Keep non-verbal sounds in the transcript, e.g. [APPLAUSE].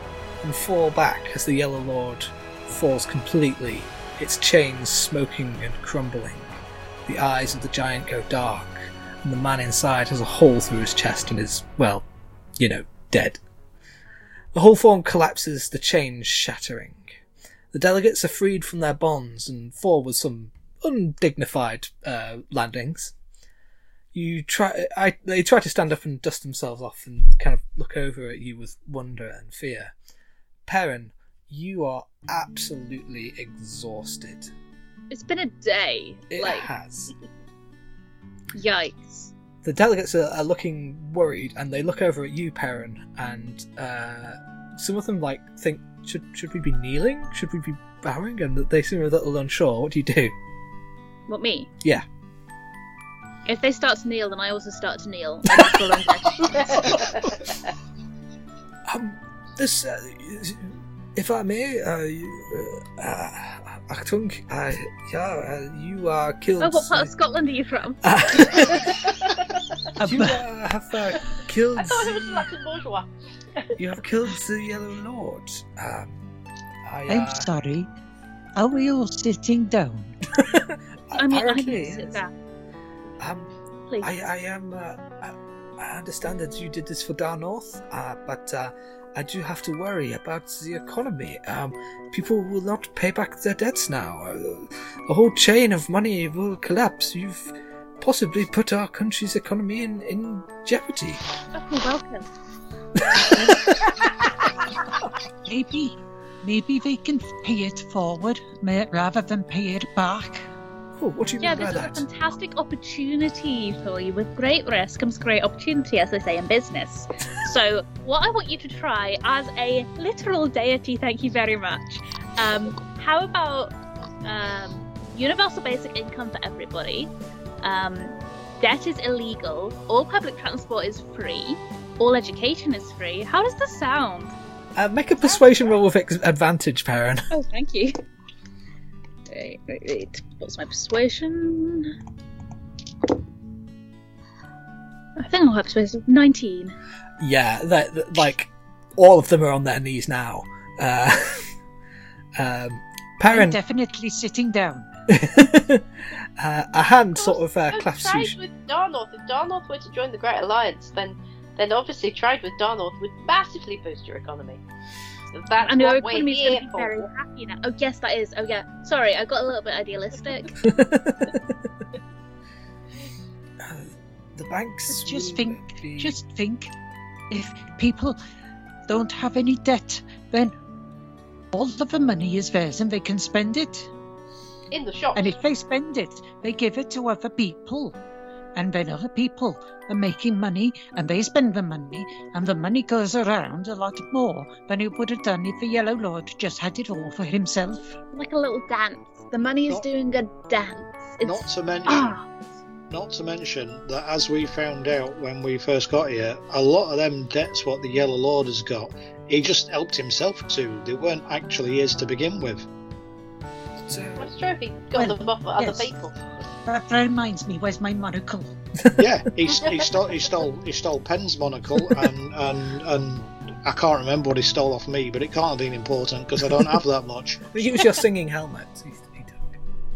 and fall back as the Yellow Lord falls completely, its chains smoking and crumbling. The eyes of the giant go dark, and the man inside has a hole through his chest and is, well, you know, dead. The whole form collapses, the chains shattering. The delegates are freed from their bonds and fall with some undignified uh, landings. You try, I, they try to stand up and dust themselves off and kind of look over at you with wonder and fear. Perrin, you are absolutely exhausted. It's been a day. It like, has. yikes. the delegates are, are looking worried and they look over at you perrin and uh, some of them like think should should we be kneeling should we be bowing and they seem a little unsure what do you do What, me? yeah If they start to kneel, then I also start to kneel. I just follow their um this uh, if i may uh, you, uh, uh, Achtung, uh, yeah, uh, you are killed Oh, [LAUGHS] what part of Scotland are you from? [LAUGHS] you [LAUGHS] uh, have uh, killed [LAUGHS] I thought it was Latin bourgeois. you have killed the yellow lord um, I, I'm uh, sorry. Are we all sitting down? I mean, I need apparently, to sit yes. down, um, please. I, I am. Uh, I, I understand that you did this for Dar North, uh, but uh, I do have to worry about the economy. Um, people will not pay back their debts now. Uh, a whole chain of money will collapse. You've possibly put our country's economy in, in jeopardy. Oh, welcome. Maybe, maybe they can pay it forward ma- rather than pay it back. Oh, what do you Yeah, mean this by that? is a fantastic opportunity for you. With great risk comes great opportunity, as they say in business. So, what I want you to try, as a literal deity, thank you very much. Um, how about um, universal basic income for everybody? Um, debt is illegal. All public transport is free. All education is free. How does this sound? Uh, make a persuasion roll with ex- advantage, Perrin. [LAUGHS] Oh, thank you. Wait, wait, wait. What's my persuasion? I think I'll have persuasion. 19. yeah, that, that- like all of them are on their knees now. Uh, [LAUGHS] um, I'm Perrin. definitely sitting down. uh, [LAUGHS] a hand sort of uh, So clasps you. tried with Darnorth. If Darnorth were to join the Great Alliance, then then obviously tried with Darnorth would massively boost your economy. That's And our what we're economy's here going to be for. very happy now. Oh, yes, that is. Oh, yeah. Sorry, I got a little bit idealistic. [LAUGHS] [LAUGHS] Uh, the banks. Just will think- be- Just think, if people don't have any debt, then all of the money is theirs and they can spend it. In the shop. And if they spend it, they give it to other people. And then other people are making money and they spend the money, and the money goes around a lot more than it would have done if the Yellow Lord just had it all for himself. like a little dance. The money is Not- doing a dance. It's, Not to mention, ah, not to mention that as we found out when we first got here, a lot of them debts what the Yellow Lord has got, he just helped himself to. They weren't actually his to begin with. So, What's true if he got Well, them off for other yes. people? That reminds me, where's my monocle? Yeah, he, he stole he stole he stole Penn's monocle and and and. I can't remember what he stole off me, but it can't have been important because I don't have that much. I think it was your singing helmet. [LAUGHS] He, he took.